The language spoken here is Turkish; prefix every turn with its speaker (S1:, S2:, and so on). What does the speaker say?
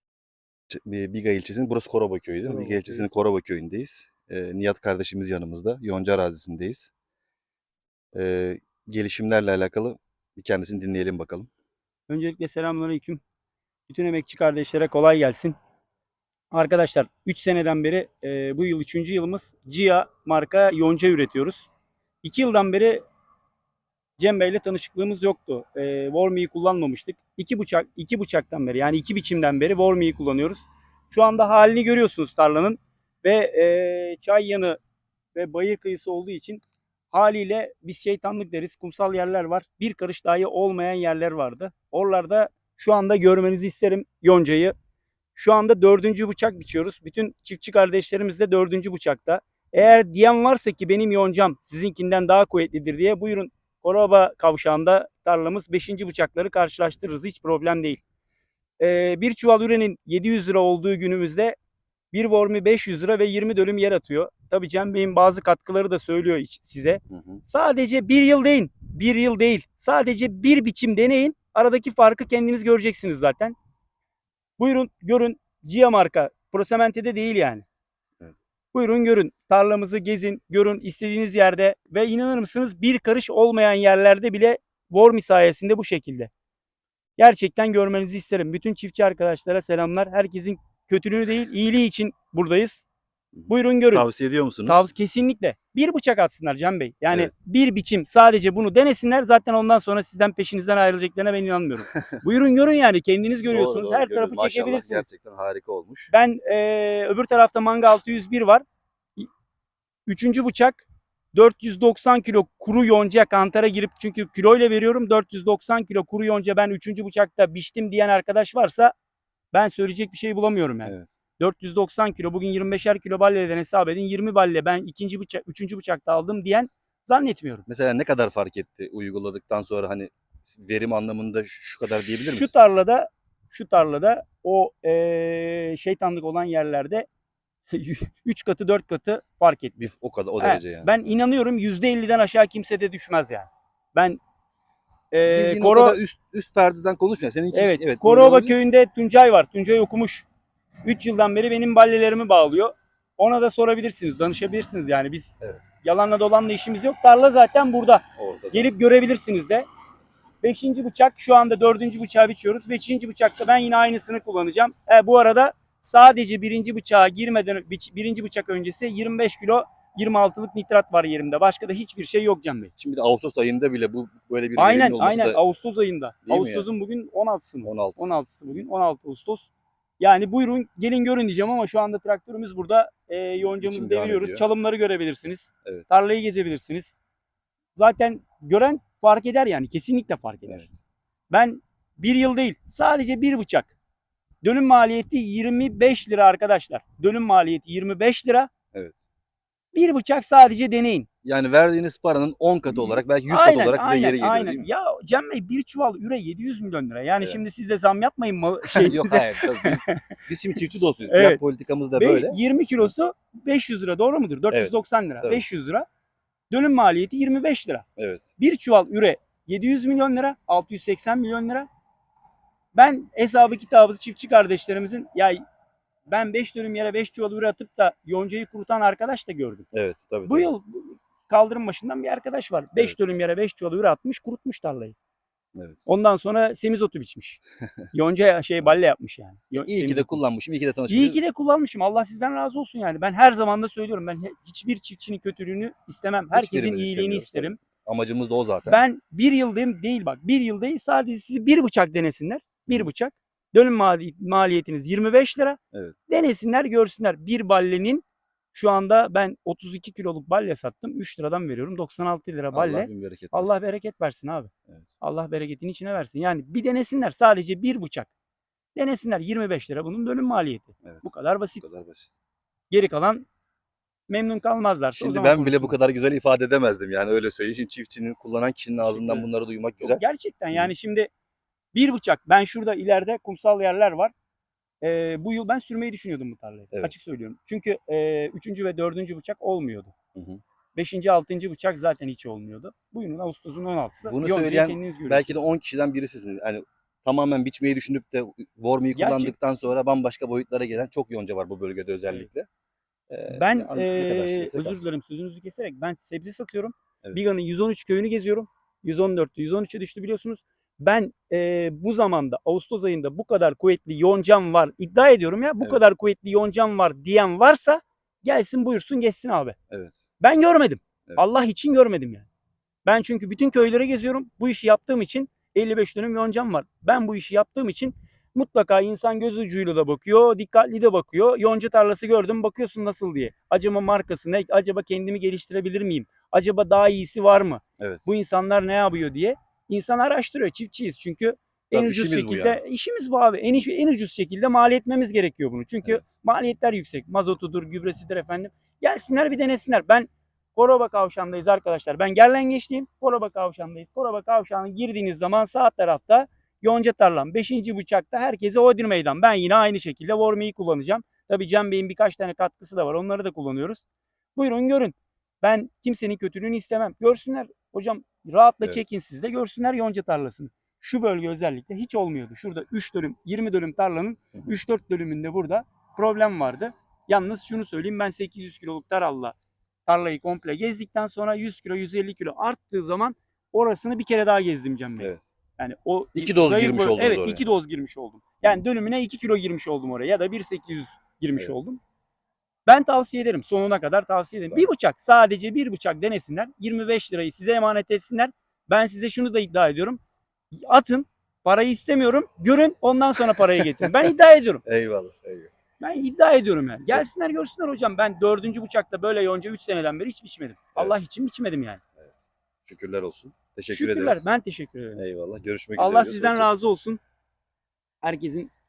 S1: Biga ilçesinin, burası Koroba köyü değil mi? Biga ilçesinin Koroba köyündeyiz. Ee, Nihat kardeşimiz yanımızda. Yonca arazisindeyiz. Gelişimlerle alakalı bir kendisini dinleyelim bakalım.
S2: Öncelikle selamünaleyküm. Bütün emekçi kardeşlere kolay gelsin. Arkadaşlar 3 seneden beri e, bu yıl 3. yılımız Cia marka yonca üretiyoruz. 2 yıldan beri Cem Bey'le tanışıklığımız yoktu. E, Wormy'yi kullanmamıştık. 2 bıçak iki bıçaktan beri yani iki biçimden beri Wormy'yi kullanıyoruz. Şu anda halini görüyorsunuz tarlanın ve e, çay yanı ve bayır kıyısı olduğu için haliyle biz şeytanlık deriz. Kumsal yerler var. Bir karış dahi olmayan yerler vardı. Oralarda şu anda görmenizi isterim yoncayı. Şu anda dördüncü bıçak biçiyoruz. Bütün çiftçi kardeşlerimiz de dördüncü bıçakta. Eğer diyen varsa ki benim yoncam sizinkinden daha kuvvetlidir diye buyurun Koroba kavşağında tarlamız 5. bıçakları karşılaştırırız. Hiç problem değil. Ee, bir çuval ürenin 700 lira olduğu günümüzde bir vormi 500 lira ve 20 dönüm yer atıyor. Tabii Cem Bey'in bazı katkıları da söylüyor size.
S1: Hı hı.
S2: Sadece bir yıl değil. Bir yıl değil. Sadece bir biçim deneyin. Aradaki farkı kendiniz göreceksiniz zaten. Buyurun görün. Cia marka. Prosemente'de değil yani. Buyurun görün. Tarlamızı gezin. Görün istediğiniz yerde. Ve inanır mısınız bir karış olmayan yerlerde bile Wormy sayesinde bu şekilde. Gerçekten görmenizi isterim. Bütün çiftçi arkadaşlara selamlar. Herkesin kötülüğünü değil iyiliği için buradayız. Buyurun görün.
S1: Tavsiye ediyor musunuz?
S2: Tavsiye kesinlikle. Bir bıçak atsınlar Can Bey. Yani
S1: Evet.
S2: bir biçim sadece bunu denesinler. Zaten ondan sonra sizden peşinizden ayrılacaklarına ben inanmıyorum. Buyurun görün yani. Kendiniz görüyorsunuz.
S1: Doğru, doğru,
S2: Her
S1: görün.
S2: tarafı
S1: Maşallah,
S2: çekebilirsiniz.
S1: Gerçekten harika olmuş.
S2: Ben eee, öbür tarafta Manga 601 var. Üçüncü bıçak 490 kilo kuru yonca kantara girip çünkü kiloyla veriyorum 490 kilo kuru yonca ben üçüncü bıçakta biçtim diyen arkadaş varsa ben söyleyecek bir şey bulamıyorum yani.
S1: Evet.
S2: 490 kilo bugün 25'er kilo balleden hesap edin 20 balle ben ikinci bıçak üçüncü bıçakta aldım diyen zannetmiyorum.
S1: Mesela ne kadar fark etti uyguladıktan sonra hani verim anlamında şu kadar diyebilir misin?
S2: Şu tarlada şu tarlada o eee şeytanlık olan yerlerde 3 katı 4 katı fark etti.
S1: Bir, o kadar o
S2: He,
S1: derece yani.
S2: Ben inanıyorum %50'den aşağı kimse de düşmez yani. Ben eee
S1: Biz yine
S2: Koro,
S1: üst, üst perdeden konuşmuyor. Seninki
S2: evet,
S1: evet.
S2: Koroba
S1: olabilir.
S2: köyünde Tuncay var. Tuncay okumuş. 3 yıldan beri benim ballelerimi bağlıyor. Ona da sorabilirsiniz, danışabilirsiniz yani biz
S1: Evet.
S2: yalanla dolanla işimiz yok. Tarla zaten burada.
S1: Orada.
S2: Gelip görebilirsiniz de. Beşinci bıçak şu anda dördüncü bıçağı biçiyoruz. Beşinci bıçakta ben yine aynısını kullanacağım. E, bu arada sadece birinci bıçağa girmeden biç- birinci bıçak öncesi 25 kilo 26'lık nitrat var yerimde. Başka da hiçbir şey yok Can Bey.
S1: Şimdi de Ağustos ayında bile bu böyle bir
S2: Aynen aynen Ağustos ayında.
S1: Değil mi
S2: Ağustos'un bugün 16'sı mı?
S1: 16.
S2: 16'sı bugün 16 Ağustos. Yani buyurun gelin görün diyeceğim ama şu anda traktörümüz burada. E, yoncamızı deviriyoruz. Çalımları görebilirsiniz.
S1: Evet.
S2: Tarlayı gezebilirsiniz. Zaten gören fark eder yani. Kesinlikle fark eder.
S1: Evet.
S2: Ben bir yıl değil sadece bir bıçak. Dönüm maliyeti 25 lira arkadaşlar. Dönüm maliyeti 25 lira.
S1: Evet.
S2: Bir bıçak sadece deneyin.
S1: Yani verdiğiniz paranın 10 katı olarak belki 100
S2: aynen,
S1: katı olarak size
S2: aynen,
S1: geri geliyor
S2: aynen.
S1: değil mi?
S2: Ya Cem Bey bir çuval üre 700 milyon lira. Yani
S1: Evet.
S2: şimdi siz de zam yapmayın mı? Şey,
S1: Yok hayır tabii. Biz, biz şimdi çiftçi dostuyuz.
S2: Evet.
S1: Fiyat politikamız da böyle.
S2: 20 kilosu 500 lira doğru mudur? 490 lira.
S1: Tabii.
S2: 500 lira. Dönüm maliyeti 25 lira.
S1: Evet.
S2: Bir çuval üre 700 milyon lira, 680 milyon lira. Ben hesabı kitabı çiftçi kardeşlerimizin ya ben 5 dönüm yere 5 çuval üre atıp da yoncayı kurutan arkadaş da gördüm.
S1: Evet tabii.
S2: Bu
S1: tabii.
S2: yıl kaldırım başından bir arkadaş var. 5
S1: Evet.
S2: dönüm yere 5 çuval üre atmış, kurutmuş tarlayı.
S1: Evet.
S2: Ondan sonra semizotu biçmiş. Yonca şey balle yapmış yani. Yo-
S1: İyi ki de kullanmışım. iyi ki de tanışmışım.
S2: İyi ki de kullanmışım. Allah sizden razı olsun yani. Ben her zaman da söylüyorum. Ben hiçbir çiftçinin kötülüğünü istemem. Herkesin iyiliğini isterim.
S1: Amacımız da o zaten.
S2: Ben bir yıl değil, değil bak. Bir yıl değil. Sadece sizi bir bıçak denesinler. Bir bıçak. Dönüm mali- maliyetiniz 25 lira.
S1: Evet.
S2: Denesinler görsünler. Bir ballenin şu anda ben 32 kiloluk balle sattım. 3 liradan veriyorum. 96 lira balle.
S1: Allah bereket. versin.
S2: Allah bereket versin abi.
S1: Evet.
S2: Allah bereketini içine versin. Yani bir denesinler sadece bir bıçak. Denesinler 25 lira bunun dönüm maliyeti.
S1: Evet.
S2: Bu kadar basit.
S1: Bu kadar basit.
S2: Geri kalan memnun kalmazlarsa o
S1: Şimdi ben bile bu kadar güzel ifade edemezdim yani öyle söyleyeyim. Şimdi çiftçinin kullanan kişinin ağzından bunları duymak
S2: Yok,
S1: güzel.
S2: gerçekten yani şimdi bir bıçak ben şurada ileride kumsal yerler var. Ee, bu yıl ben sürmeyi düşünüyordum bu tarlayı.
S1: Evet.
S2: Açık söylüyorum. Çünkü e, üçüncü ve dördüncü bıçak olmuyordu.
S1: Hı hı.
S2: 5. 6. bıçak zaten hiç olmuyordu. Bu yılın Ağustos'un 16'sı.
S1: Bunu
S2: Yoncayı
S1: söyleyen
S2: kendiniz görüyorsunuz.
S1: Belki de 10 kişiden birisisiniz. Hani tamamen biçmeyi düşünüp de
S2: Gerçek-
S1: kullandıktan sonra bambaşka boyutlara gelen çok yonca var bu bölgede özellikle. Ee,
S2: Ben eee,
S1: şeyse
S2: özür dilerim sözünüzü keserek ben sebze satıyorum.
S1: Evet.
S2: Biga'nın 113 köyünü geziyorum. 114'tü 113'e düştü biliyorsunuz. Ben eee, bu zamanda Ağustos ayında bu kadar kuvvetli yoncam var iddia ediyorum ya bu
S1: Evet.
S2: kadar kuvvetli yoncam var diyen varsa gelsin buyursun geçsin abi.
S1: Evet.
S2: Ben görmedim.
S1: Evet.
S2: Allah için görmedim yani. Ben çünkü bütün köylere geziyorum. Bu işi yaptığım için 55 dönüm yoncam var. Ben bu işi yaptığım için mutlaka insan göz ucuyla da bakıyor, dikkatli de bakıyor. Yonca tarlası gördüm bakıyorsun nasıl diye. Acaba markası ne? Acaba kendimi geliştirebilir miyim? Acaba daha iyisi var mı?
S1: Evet.
S2: Bu insanlar ne yapıyor diye. İnsan araştırıyor. Çiftçiyiz çünkü en
S1: Tabii
S2: ucuz
S1: işimiz bu
S2: şekilde
S1: yani.
S2: işimiz bu abi. En, en ucuz şekilde mal etmemiz gerekiyor bunu. Çünkü
S1: Evet.
S2: maliyetler yüksek. Mazotudur, gübresidir efendim. Gelsinler bir denesinler. Ben Koroba Kavşağı'ndayız arkadaşlar. Ben Gerlengeçliyim. Koroba Kavşağı'ndayız. Koroba Kavşağı'na girdiğiniz zaman sağ tarafta Yonca Tarlam. 5. bıçakta herkese Odin Meydan. Ben yine aynı şekilde Wormy'yi kullanacağım. Tabii Cem Bey'in birkaç tane katkısı da var. Onları da kullanıyoruz. Buyurun görün. Ben kimsenin kötülüğünü istemem. Görsünler hocam rahatla
S1: Evet.
S2: çekin siz de görsünler Yonca tarlasını. Şu bölge özellikle hiç olmuyordu. Şurada 3 dönüm, 20 dönüm tarlanın
S1: Hı hı.
S2: 3-4 dönümünde burada problem vardı. Yalnız şunu söyleyeyim ben 800 kiloluk taralla tarlayı komple gezdikten sonra 100 kilo 150 kilo arttığı zaman orasını bir kere daha gezdim Cem Bey.
S1: Evet.
S2: Yani o
S1: İki doz
S2: zayıf
S1: girmiş oldunuz
S2: Evet
S1: oraya.
S2: iki doz girmiş oldum. Yani dönümüne 2 kilo girmiş oldum oraya ya da 1.800 girmiş
S1: Evet.
S2: oldum. Ben tavsiye ederim. Sonuna kadar tavsiye ederim. Bir bıçak sadece bir bıçak denesinler. 25 lirayı size emanet etsinler. Ben size şunu da iddia ediyorum. Atın. Parayı istemiyorum. Görün ondan sonra parayı getirin. Ben iddia ediyorum.
S1: Eyvallah. eyvallah.
S2: Ben iddia ediyorum yani. Gelsinler görsünler hocam. Ben dördüncü bıçakta böyle yonca 3 seneden beri hiç biçmedim. Allah için biçmedim yani.
S1: Şükürler olsun. Teşekkür
S2: Şükürler.
S1: ederiz.
S2: Ben teşekkür ederim.
S1: Eyvallah. Görüşmek üzere.
S2: Allah
S1: diyoruz.
S2: sizden
S1: Hoşça-
S2: razı olsun. Herkesin
S1: İşi